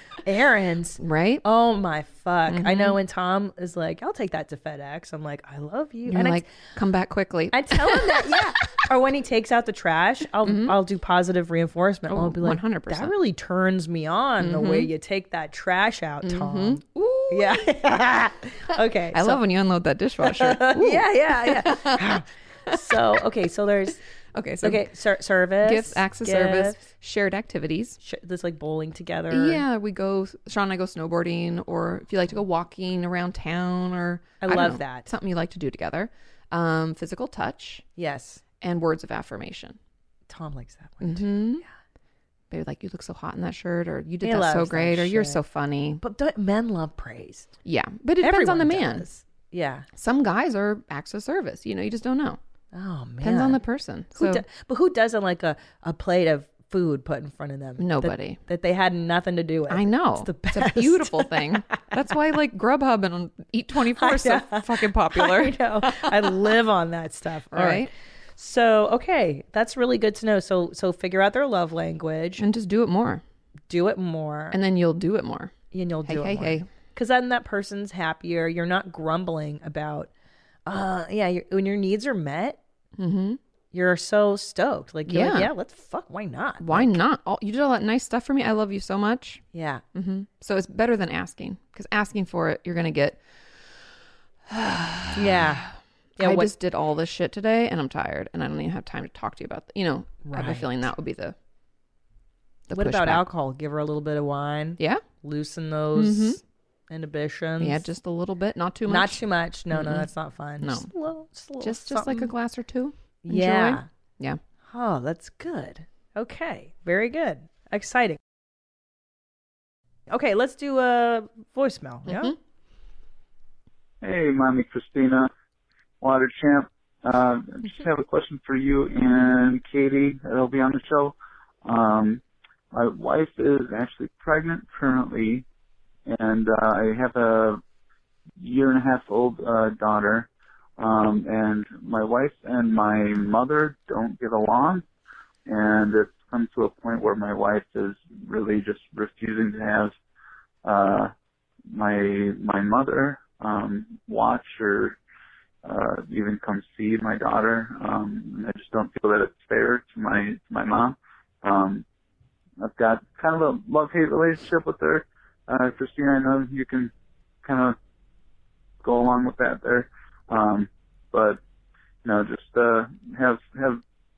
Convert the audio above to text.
Errands. Right? Oh my fuck. I know Mhm. when Tom is like, I'll take that to FedEx. I'm like, I love you. You're and I- like, come back quickly. I tell him that, yeah. or when he takes out the trash, I'll Mm-hmm. I'll do positive reinforcement. Oh, I'll be like, 100%. That really turns me on the way Mhm. you take that trash out, Tom. Yeah. okay. Mm-hmm. I love when you unload that dishwasher. Ooh. yeah, yeah, yeah. so okay, so there's okay, so okay ser- service Gifts, acts of service, gifts, shared activities. sh- There's like bowling together. Yeah, we go. Sean and I go snowboarding, or if you like to go walking around town, or I don't love know, that. something you like to do together. Um, physical touch Yes. and words of affirmation. Tom likes that one. Mm-hmm. They're like, "You look so hot in that shirt," or "You did He that so loves that great," or "You're shit. so funny." But don't, men love praise. Yeah, but it depends on the Everyone man. does. Yeah. Some guys are acts of service. You know, you just don't know. Oh man. Depends on the person. Who So do- but who doesn't like a, a plate of food put in front of them? that- Nobody. That, they had nothing to do with. I know. It's the It's best. a beautiful thing. That's why like Grubhub and Eat Twenty Four is so fucking popular. I know. I live on that stuff. All right. Right. So okay, that's really good to know. So so figure out their love language, And just do it more, do it more, and then you'll do it more. and you'll Hey, do hey, it more. hey. Because then that person's happier. You're not grumbling about. Uh, yeah. you when your needs are met, Mm-hmm. you're so stoked. Like, you're like, Yeah. yeah, let's fuck. Why not? Why not? All, you did all that nice stuff for me. I love you so much. Yeah. Mm-hmm. So it's better than asking because asking for it, you're gonna get. Yeah. Yeah. I what- just did all this shit today, and I'm tired, and I don't even have time to talk to you about. th-" You know, I have a feeling Right. that would be the. the what about pushback. alcohol? Give her a little bit of wine. Yeah, Loosen those Mhm. inhibitions. yeah, just a little bit, not too much. not too much. No, no, Mm-mm. that's not fun. No. Just a little, just a little just just like a something. glass or two. Enjoy. Yeah. yeah. Oh, that's good. Okay. Very good. Exciting. Okay, let's do a voicemail. Yeah. Mm-hmm. Hey, Mommy Christina, Water Champ. Uh, I just have a question for you and Katie that'll be on the show. Um, my wife is actually pregnant currently, and uh, I have a year and a half old uh, daughter. Um, and my wife and my mother don't get along, and it's come to a point where my wife is really just refusing to have uh, my my mother um, watch or uh, even come see my daughter. Um, and I just don't feel that it's fair to my to my mom. Um, I've got kind of a love hate relationship with her. Uh, Christina, I know you can kind of go along with that there, um, but you know, just uh, have have